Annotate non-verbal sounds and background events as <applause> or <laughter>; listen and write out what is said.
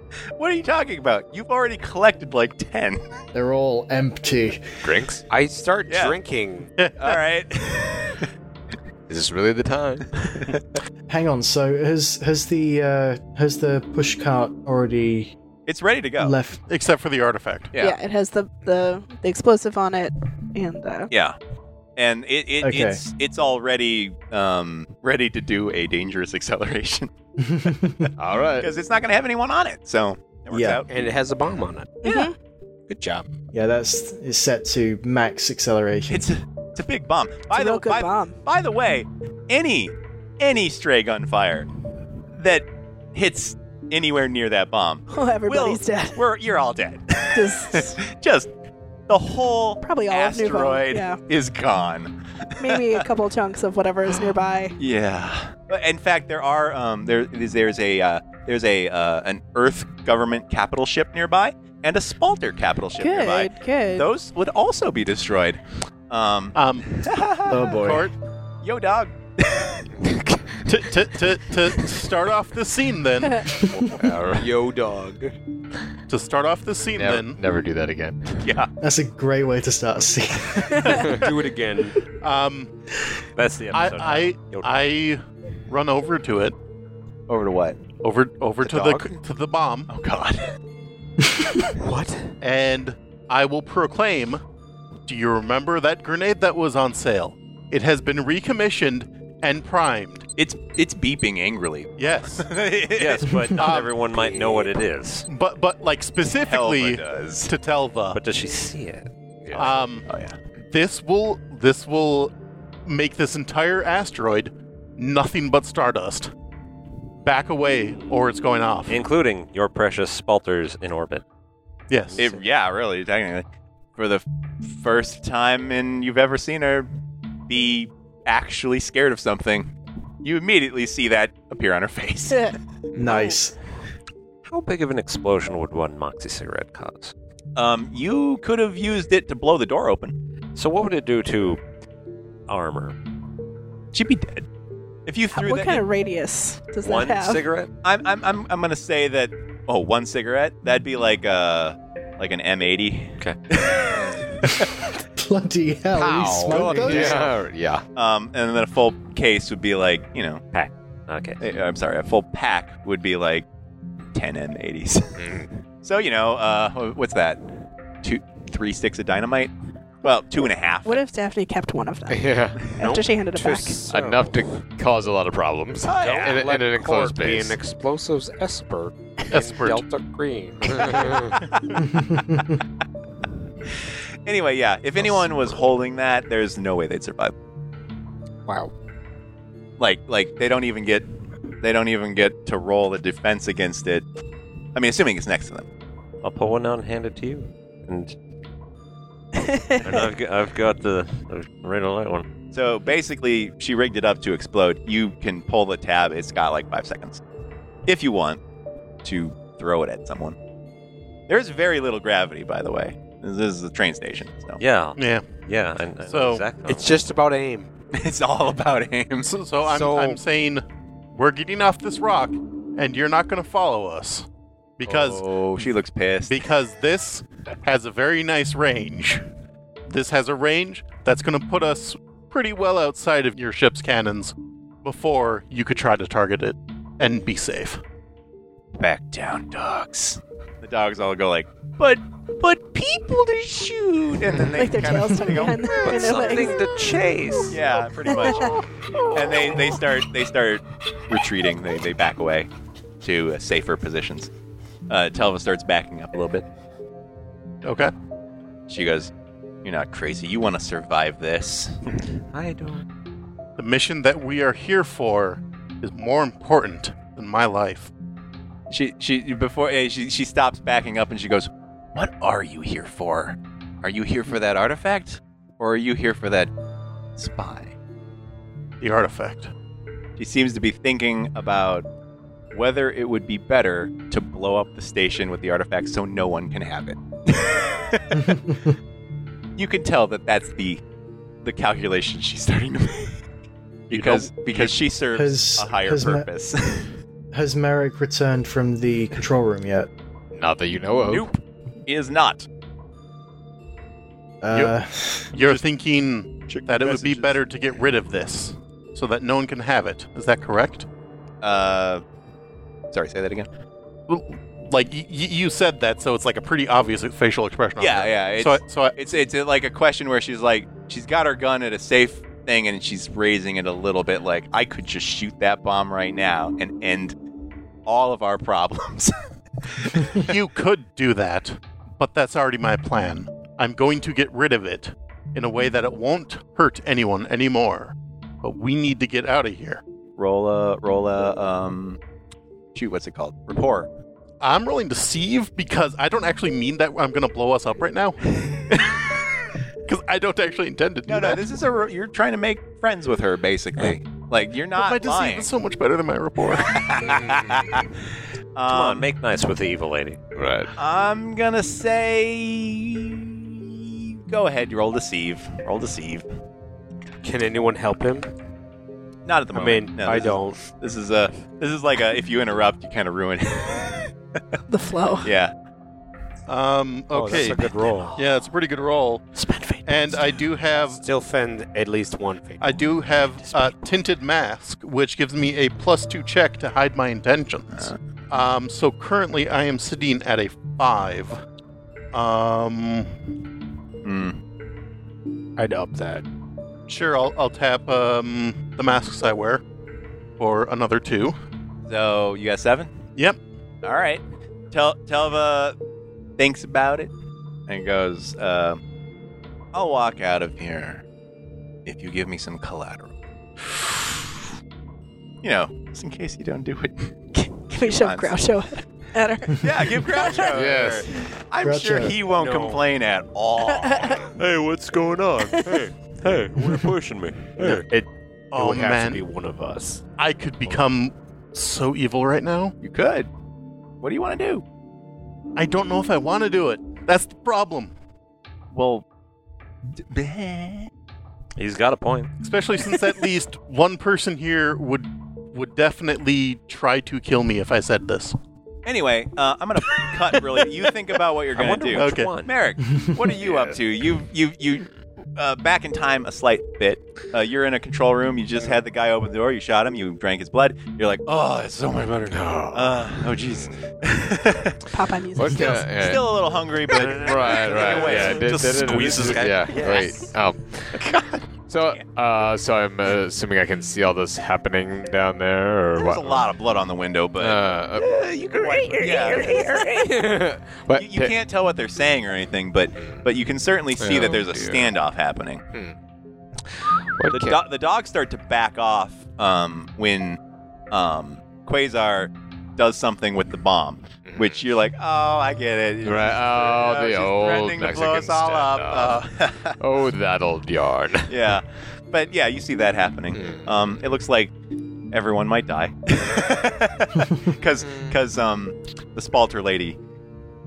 What are you talking about? You've already collected like <laughs> ten. They're all empty. Drinks? I start Yeah. drinking. All right. Is this really the time? Hang on. So has has the uh, has the push cart already it's ready to go. left? Except for the artifact. Yeah. it has the, the the explosive on it, and uh, Yeah. And it, it Okay. it's it's already um, ready to do a dangerous acceleration All right. because it's not going to have anyone on it. So it works Yeah. out. And it has a bomb on it. mhm. Good job. yeah, that's is set to max acceleration. It's a, it's a big bomb. it's By a the real good by, bomb. <laughs> by the way, any any stray gunfire that hits anywhere near that bomb, Oh, everybody's dead. <laughs> We're you're all dead. Just Just the whole Probably all of New Bone, asteroid yeah. is gone. maybe a couple chunks of whatever is nearby. Yeah. But In fact, there are um, there is there's a uh, there's a uh, an Earth government capital ship nearby and a Spalter capital ship nearby. Good, <laughs> good. Those would also be destroyed. Um, Um, oh boy. Court, yo, dog. to, to, to, to start off the scene <laughs> then. All right. Yo, dog. To start off the scene Never, then. never do that again. <laughs> Yeah. That's a great way to start a scene. <laughs> Do it again. Um, That's the episode. I, Yo, I, I run over to it. Over to what? Over, over The to the dog? to the bomb, Oh God. <laughs> What? and I will proclaim. Do you remember that grenade that was on sale? It has been recommissioned and primed. It's it's beeping angrily. <laughs> Yes, yes, but not Um, everyone might know what it is. but but like Helva specifically does. to Telva. But does she see it? Um, Oh yeah. this will this will make this entire asteroid nothing but stardust. Back away, or it's going off. Including your precious spalters in orbit. yes. It, yeah, really, technically. For the f- first time in you've ever seen her be actually scared of something, you immediately see that appear on her <laughs> face. nice. How big of an explosion would one Moxie cigarette cause? Um, you could have used it to blow the door open. So what would it do to armor? She'd be dead. If you threw what that, kind of radius does One that have? cigarette? I'm, I'm, I'm, I'm gonna say that. Oh, one cigarette. That'd be like uh, like an M80. Bloody hell! You Ow. smoked those? Yeah. yeah. Um, and then a full case would be like, you know, Okay. eh, I'm sorry, a full pack would be like 10 M80s. <laughs> so you know, uh, what's that? Two, three sticks of dynamite. Well, two and a half. What if Daphne kept one of them Yeah. after she handed it back? <laughs> Enough to cause a lot of problems. Oh, yeah. In, a- in an enclosed Corp be space. an explosives expert. in Expert. Delta <laughs> Green. <laughs> Anyway, yeah. If anyone was holding that, there's no way they'd survive. wow. Like, like they don't even get, they don't even get to roll a defense against it. I mean, assuming it's next to them. I'll put one out and hand it to you. And, and I've, got, I've got the the red and light one. So basically, she rigged it up to explode. You can pull the tab. It's got like five seconds, if you want to throw it at someone. There's very little gravity, by the way. This is the train station, so Yeah, yeah. yeah. And, and So, exactly. It's just about aim. <laughs> it's all about aims. So, so I'm So- I'm saying we're getting off this rock, and you're not going to follow us because oh, she looks pissed. because this has a very nice range. This has a range that's going to put us pretty well outside of your ship's cannons before you could try to target it and be safe. Back down, dogs. The dogs all go like, but but people to shoot, and then they like their kinda- tails <laughs> tucked they go, behind them and their legs. to chase. Yeah, pretty much. and they, they start they start retreating. They they back away. to uh, safer positions. Uh, Telva starts backing up a little bit. Okay. She goes, "You're not crazy. You want to survive this." <laughs> I don't. The mission that we are here for is more important than my life. She she before eh, she she stops backing up and she goes, "What are you here for? Are you here for that artifact, or are you here for that spy?" The artifact. She seems to be thinking about whether it would be better to blow up the station with the artifact so no one can have it. you can tell that that's the the calculation she's starting to make because because she serves Has- a higher has Ma- purpose. Has Merrick returned from the control room yet? Not that you know of. nope, he is not. Uh, You're thinking that it would be messages. better to get rid of this so that no one can have it. Is that correct? Uh, sorry, say that again. Well, Like y- y- you said that, so it's like a pretty obvious facial expression. on Yeah, her. yeah, it's- So, I, so I, It's it's like a question where she's like she's got her gun at a safe thing and she's raising it a little bit like I could just shoot that bomb right now and end all of our problems. <laughs> you <laughs> could do that, but that's already my plan. I'm going to get rid of it in a way that it won't hurt anyone anymore. But we need to get out of here. roll a roll a um shoot what's it called rapport I'm rolling deceive because I don't actually mean that I'm going to blow us up right now. <laughs> Because I don't actually intend to do no no that. this is a re- you're trying to make friends with her <laughs> basically like you're But not my deceive lying is so much better than my rapport. <laughs> um, Come on, make nice with the evil lady. Right. i'm gonna say go ahead roll deceive roll deceive Can anyone help him? not at the I moment mean, No, I this is- don't. this is a this is like a if you interrupt you kind of ruin <laughs> The flow. yeah <laughs> um, Oh, that's okay. a good roll. yeah, it's a pretty good roll. Spend fate. And I do have Still fend at least one fate. I do have uh, tinted mask, which gives me a plus two check to hide my intentions. Um, so currently, I am sitting at a five. Um, Mm. I'd up that. sure, I'll, I'll tap um, the masks I wear for another two. so you got seven Yep. All right. Tel- Telva thinks about it and goes, uh, I'll walk out of here if you give me some collateral. <sighs> You know, just in case you don't do it. Can we shove Groucho <laughs> at her? yeah, give Groucho. Yes. I'm sure Groucho. he won't No. complain at <laughs> all. Hey, what's going <laughs> on? hey, hey, we're pushing <laughs> me. Hey. It, Oh would have man, to be one of us. I could become so evil right now. you could. What do you want to do? I don't know if I want to do it. That's the problem. Well, He's got a point. Especially since <laughs> at least one person here would would definitely try to kill me if I said this. anyway, uh, I'm going to cut really. You think about what you're I going wonder to do. which Okay. one. Merrick, what are you <laughs> up to? You you you uh, back in time a slight bit. Uh, you're in a control room. You just had the guy open the door. You shot him. You drank his blood. You're like, oh, it's so much better now. Uh, oh, jeez. <laughs> Popeye <laughs> music. What kind of- yeah. Still a little hungry, but <laughs> <laughs> right, right, Anyway, yeah. just squeeze this guy. Yeah, right. Oh. So, uh, so I'm uh, assuming I can see all this happening down there, or there's what? a lot of blood on the window, Uh, but uh, you can wipe it. Yeah. what? You, you can't tell what they're saying or anything, but but you can certainly see that Oh, there's a dear. standoff happening. What the, can- do- the dogs start to back off um, when um, Quasar does something with the bomb, which you're like, oh, I get it. It's Mm-hmm. Right, just, oh, uh, the she's old threatening to blow Mexican us all up. <laughs> Uh, oh, that old yarn. yeah, but yeah, you see that happening. Hmm. Um, it looks like everyone might <laughs> die because Hmm. because um, the Spalter lady